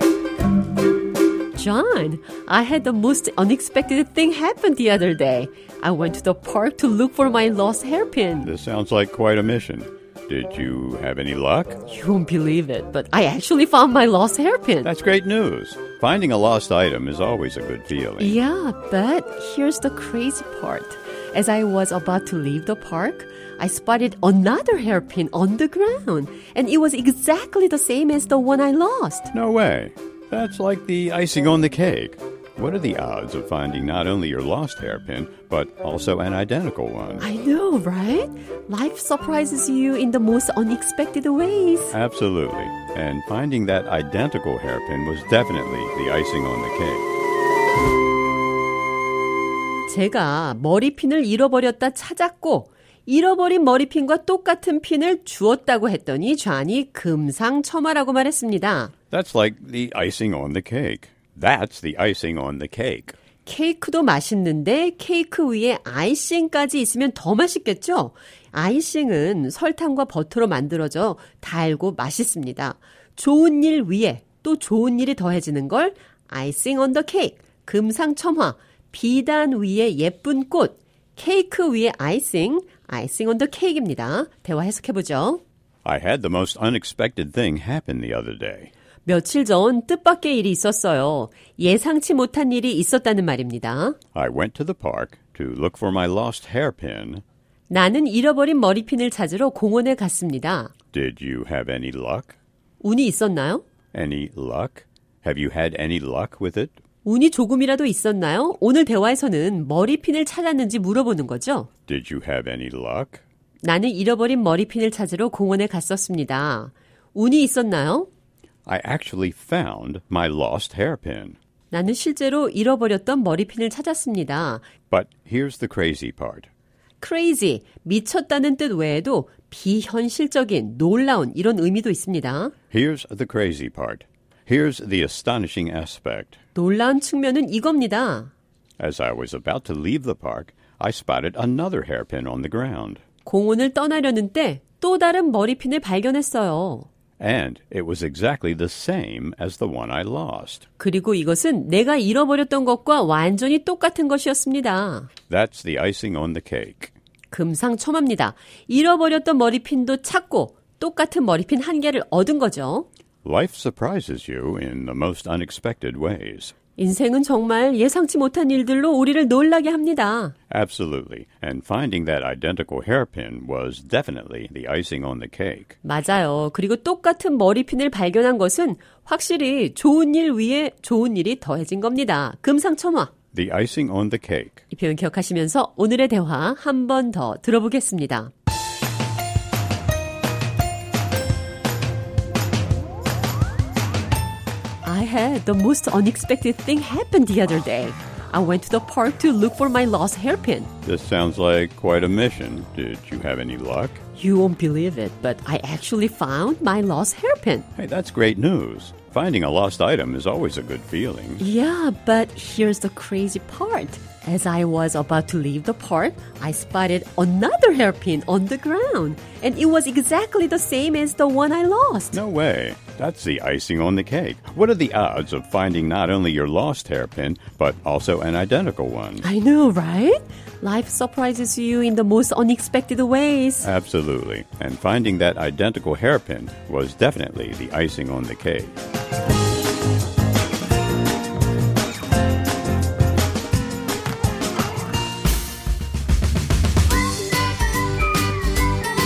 John, I had the most unexpected thing happen the other day. I went to the park to look for my lost hairpin. This sounds like quite a mission. Did you have any luck? You won't believe it, but I actually found my lost hairpin. That's great news. Finding a lost item is always a good feeling. Yeah, but here's the crazy part. As I was about to leave the park, I spotted another hairpin on the ground, and it was exactly the same as the one I lost. No way. That's like the icing on the cake. What are the odds of finding not only your lost hairpin, but also an identical one? I know, right? Life surprises you in the most unexpected ways. Absolutely. And finding that identical hairpin was definitely the icing on the cake. 제가 머리핀을 잃어버렸다 찾았고 잃어버린 머리핀과 똑같은 핀을 주었다고 했더니 좌니 금상첨화라고 말했습니다. That's like the icing on the cake. That's the icing on the cake. 케이크도 맛있는데 케이크 위에 아이싱까지 있으면 더 맛있겠죠? 아이싱은 설탕과 버터로 만들어져 달고 맛있습니다. 좋은 일 위에 또 좋은 일이 더해지는 걸 아이싱 on the cake, 금상첨화, 비단 위에 예쁜 꽃, 케이크 위에 아이싱, 아이싱 on the cake입니다. 대화 해석해보죠. I had the most unexpected thing happen the other day. 며칠 전 뜻밖의 일이 있었어요. 예상치 못한 일이 있었다는 말입니다. I went to the park to look for my lost hairpin. 나는 잃어버린 머리핀을 찾으러 공원에 갔습니다. Did you have any luck? 운이 있었나요? Any luck? Have you had any luck with it? 운이 조금이라도 있었나요? 오늘 대화에서는 머리핀을 찾았는지 물어보는 거죠. Did you have any luck? 나는 잃어버린 머리핀을 찾으러 공원에 갔었습니다. 운이 있었나요? I actually found my lost hairpin. 나는 실제로 잃어버렸던 머리핀을 찾았습니다. But here's the crazy part. crazy, 미쳤다는 뜻 외에도 비현실적인, 놀라운 이런 의미도 있습니다. Here's the crazy part. Here's the astonishing aspect. 놀라운 측면은 이겁니다. As I was about to leave the park, I spotted another hairpin on the ground. 공원을 떠나려는 때 또 다른 머리핀을 발견했어요. And it was exactly the same as the one I lost. 그리고 이것은 내가 잃어버렸던 것과 완전히 똑같은 것이었습니다. That's the icing on the cake. 금상첨화입니다. 잃어버렸던 머리핀도 찾고 똑같은 머리핀 한 개를 얻은 거죠. Life surprises you in the most unexpected ways. 인생은 정말 예상치 못한 일들로 우리를 놀라게 합니다. Absolutely. And finding that identical hairpin was definitely the icing on the cake. 맞아요. 그리고 똑같은 머리핀을 발견한 것은 확실히 좋은 일 위에 좋은 일이 더해진 겁니다. 금상첨화. The icing on the cake. 이 표현 기억하시면서 오늘의 대화 한 번 더 들어보겠습니다. I had the most unexpected thing happen the other day. I went to the park to look for my lost hairpin. This sounds like quite a mission. Did you have any luck? You won't believe it, but I actually found my lost hairpin. Hey, that's great news. Finding a lost item is always a good feeling. Yeah, but here's the crazy part. As I was about to leave the park, I spotted another hairpin on the ground, and it was exactly the same as the one I lost. No way. That's the icing on the cake. What are the odds of finding not only your lost hairpin, but also an identical one? I know, right? Life surprises you in the most unexpected ways. Absolutely. And finding that identical hairpin was definitely the icing on the cake.